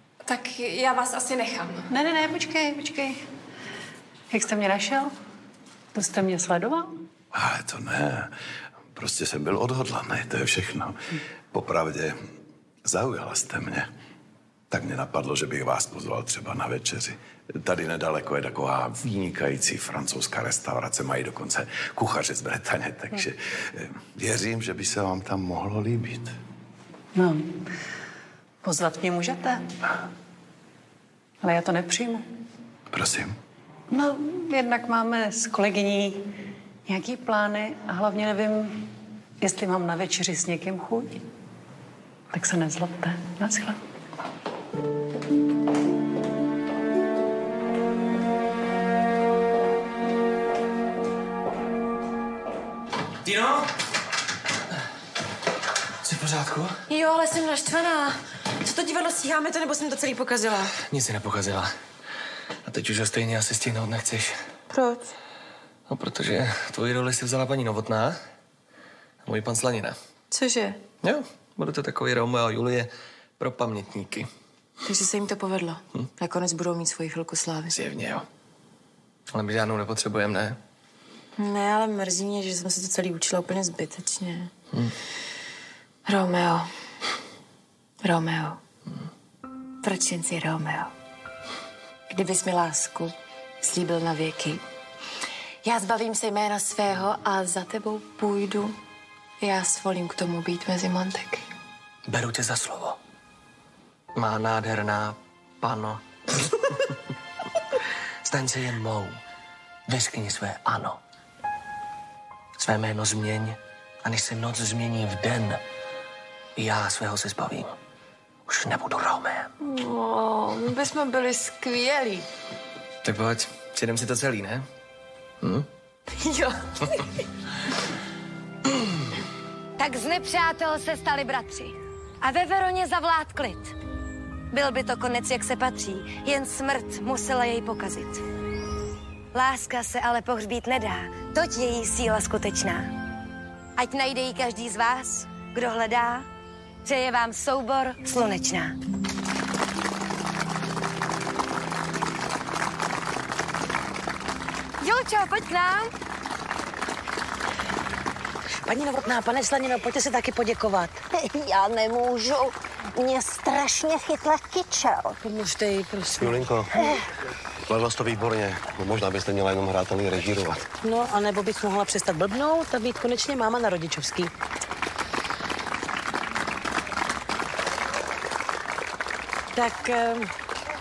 Tak já vás asi nechám. Ne, ne, ne, počkej, počkej. Jak jste mě našel? To jste mě sledoval? Ale to ne. Prostě jsem byl odhodlaný, to je všechno. Popravdě, zaujala jste mě. Tak mě napadlo, že bych vás pozval třeba na večeři. Tady nedaleko je taková vynikající francouzská restaurace, mají dokonce kuchaře z Bretaně, takže eh, věřím, že by se vám tam mohlo líbit. No, pozvat mě můžete. Ale já to nepřijmu. Prosím. No, jednak máme s kolegyní nějaký plány a hlavně nevím, jestli mám na večeři s někým chuť. Tak se nezlobte. Naschle. Tino? Jsi v pořádku? Jo, ale jsem naštvaná. Co to divadlo stíháme to, nebo jsem to celý pokazila? Nic si nepokazila. A teď už ho stejně asi stihnout nechceš. Proč? No, protože tvoji roli si vzala paní Novotná a můj pan Slanina. Cože? Jo, bude to takový Romeo a Julie pro pamětníky. Takže se jim to povedlo. Hm? Nakonec budou mít svoji chvilku slávy. Zjevně jo. Ale my žádnou nepotřebujeme, ne? Ne, ale mrzí mě, že jsem se to celý učila úplně zbytečně. Hm. Romeo. Romeo. Proč jen si Romeo? Kdybys mi lásku slíbil na věky, já zbavím se jména svého a za tebou půjdu. Já svolím k tomu být mezi Montek. Beru tě za slovo. Má nádherná pano. Staň se jen mou. Vyskni své ano. Své jméno změň a než se noc změní v den, já svého se zbavím. Už nebudu Romem. No, my bychom byli skvělí. Tak pojď, přijdem si to celý, ne? Hm? Jo. Tak z nepřátel se stali bratři. A ve Veroně zavlád klid. Byl by to konec, jak se patří. Jen smrt musela jej pokazit. Láska se ale pohřbít nedá. Toť je její síla skutečná. Ať najde ji každý z vás, kdo hledá. Přeje vám soubor slunečná. Julčo, pojď k nám. Paní Novotná, pane Slanino, pojďte si taky poděkovat. Já nemůžu. Mě strašně chytla kyčel. Pomůžte jí, prosím. Julinko, zvládla jsi to výborně. No, možná byste měla jenom hrát, ale i režírovat. No, anebo bych mohla přestat blbnout a být konečně máma na rodičovský. Tak ehm,